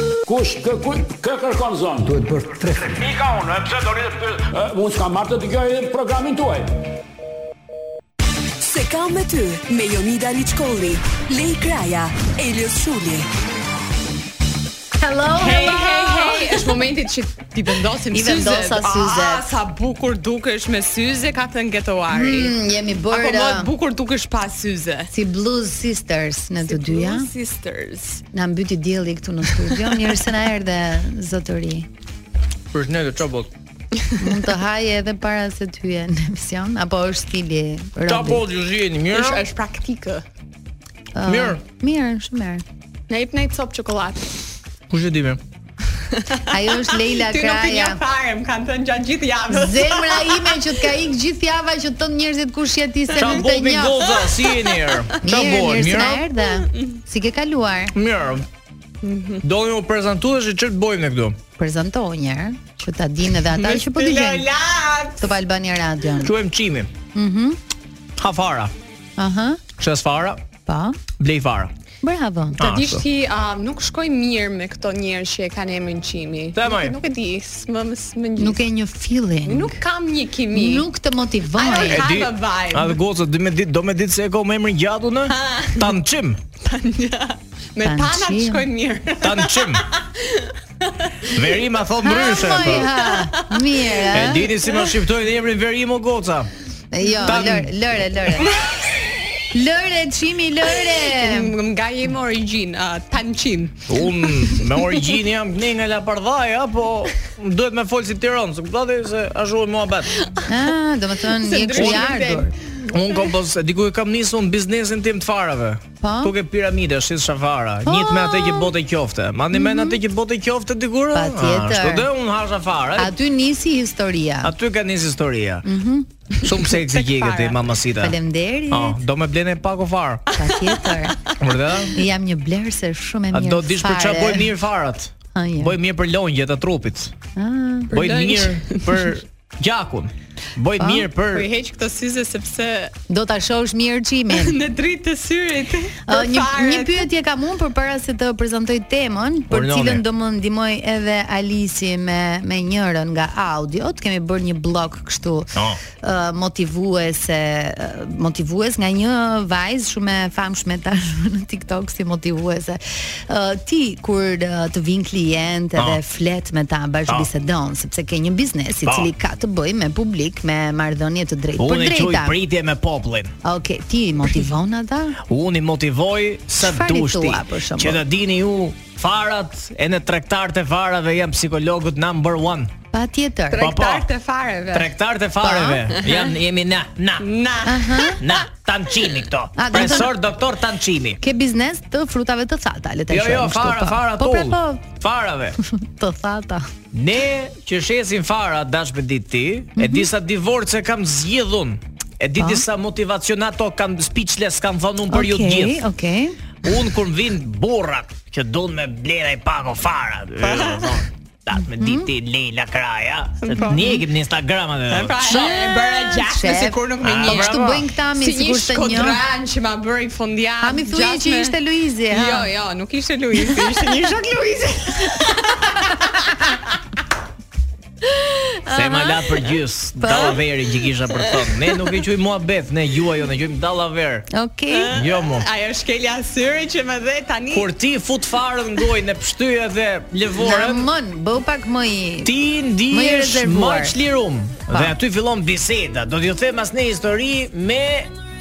Kush kë kë kë kërkon zonë? Duhet bërë tre Pika unë, e pse do rritë të pyet? Unë s'kam marrë të dëgjoj programin tuaj. Se kam me ty me Jonida Liçkolli, Lej Kraja, Elios Shuli. Hello, hey, hey, hey, është momenti që ti vendosim I syzet. vendosa Ah, syzet. sa bukur dukesh me syze, ka thënë Getoari. Mm, jemi Apo bërë më bukur dukesh pa syze. si Blues Sisters në të dyja. Blue Sisters. Na mbyti dielli këtu në studio, mirë se na erdhe zotëri. Për ne the trouble. Mund të haje edhe para se ty je në emision apo është stili Robi? Trouble ju jeni Është mirë. pra- është praktikë. Ë, mirë. Oh, Mirë, shumë mirë. Ne jep ne cop çokoladë. Kush e di më? Ajo është Leila Ty nuk i Kraja. njeh fare, më kanë thënë gjatë gjithë javës. Zemra ime që të ka ikë gjithë java që të thonë njerëzit kush je ti se Qa nuk të bobi njoh. goza, si jeni erë? Qa Mirë, bojë, mirë se na mirë? erdhe. Si ke kaluar? Mirë. Mhm. Do më u prezentu dhe që që të bojmë ne këtu. Prezantohu një herë, që ta dinë edhe ata që po dëgjojnë Çokoladë. Top Albania Radio. Quhem Çimi. Mhm. Hafara, Aha. Shesfara, Po. Blejfara. Bravo. Ta Ah, dish ashtu. ti, a, nuk shkoj mirë me këto njerë që e kanë emrin Çimi. Temaj. Nuk, nuk e di, s'më s'më ngjit. Nuk e një fillin. Nuk kam një kimi. nuk të I motivoj. don't E di. have a vibe. A dhe goca, do me ditë, do me ditë se e ka me emrin gjatu në? Tan Çim, Me Tan tanat Qim. shkoj mirë. Tan Çim. Verim a thot ndryshe. Ha, po. moj, ha. Mirë. E a? dini si më shqiptojnë emrin Verim o goca? Jo, Tan- lëre, lëre, lëre. Lëre, çimi, lëre. M- Nga jemi origjinë, uh, tanqim. Unë me origjinë jam ne nga Lapardhaja, po më duhet me fol si Tiranë, se kuptoj se ashtu e muhabet. Ah, do të thonë Se je ndryshim kështu i ardhur. Unë kam pas diku e kam nisur unë biznesin tim të farave. Po? Tu ke piramide, shis shafara, njët me atë që bote qofte. Mandi me Mhm. atë që bote qofte dikur. ah, Patjetër. Ashtu dhe unë hasha fare. Aty nisi historia. Aty ka nis historia. Mhm. Shumë seksi Tek ke fara. ti mamasita. Faleminderit. Ah, do me blene pak o farë. Patjetër. Vërtet? Jam një blerëse shumë e A mirë. do dish për çfarë po fare. boj mirë farat? Ah, ja. Boj mirë për lëngjet e trupit. Ah, Boj lëngj. mirë për gjakun. Boj mirë për Po i heq këto syze sepse do ta shohësh mirë çimin. në dritë të syrit. Ë, për një një faret. pyetje kam unë përpara se të prezantoj temën, për Urnone. cilën do më ndihmoj edhe Alisi me me njërën nga audiot. Kemi bërë një blog kështu Oh. ë, motivuese, ë, motivues nga një vajzë shumë e famshme tash në TikTok si motivuese. Ë, ti kur ë, të vinë klient edhe Oh. flet me ta bashkë Oh. bisedon, sepse ke një biznes i Po. cili ka të bëjë me publik, me marrëdhënie të drejtë për Unë e quj drejta. pritje me popullin. Okej, ti motivon ata? Unë i motivoj sa Çfarë i dushti. thua, për shembull? Që të dini ju, farat e në tregtarët e farave jam psikologët number one. Patjetër. Po, po. Tregtar të fareve. Tregtarët e Po. fareve jam jemi na, na, Na. na, tanqimi këto. A, do të Profesor doktor tanqimi. Ke biznes të frutave të thata, le ta Jo, jo, quajmë kështu, fara, po. fara Po pra tull. po, Farave. të thata. Ne që shesim fara dash me ditë ti, e disa divorce kam zgjidhun. E di Po. disa motivacionato kam speechless kam thënë unë për ju të Okej, gjithë. Okej. Unë kur vin burrat që don me blera i pako fara. Datë me ditë ti Leila Kraja Se të njekim në Instagram atë E Pra, e bëra gjashtë Shef. sikur nuk më Ah, njeh. Kështu bravo. bëjnë këta mi Si një sikur të një. shkodran që ma bëri fundjavë. A mi thuaj gjasme. që ishte Luizi, ha? Jo, jo, nuk ishte Luizi, ishte një shok Luizi. Se ma la për gjys Dallaverin që kisha për thonë Ne nuk i quj muhabet Ne juaj ne quj dallaver Okej. Jo mu Ajo shkelja syri që më dhe tani. Kur ti fut farën në gojë në pështyje dhe lëvorën Ramon, bëu pak më i Ti Më i ndihesh rezervuar. më çlirum Dhe aty fillon biseda Do t'ju them as një histori me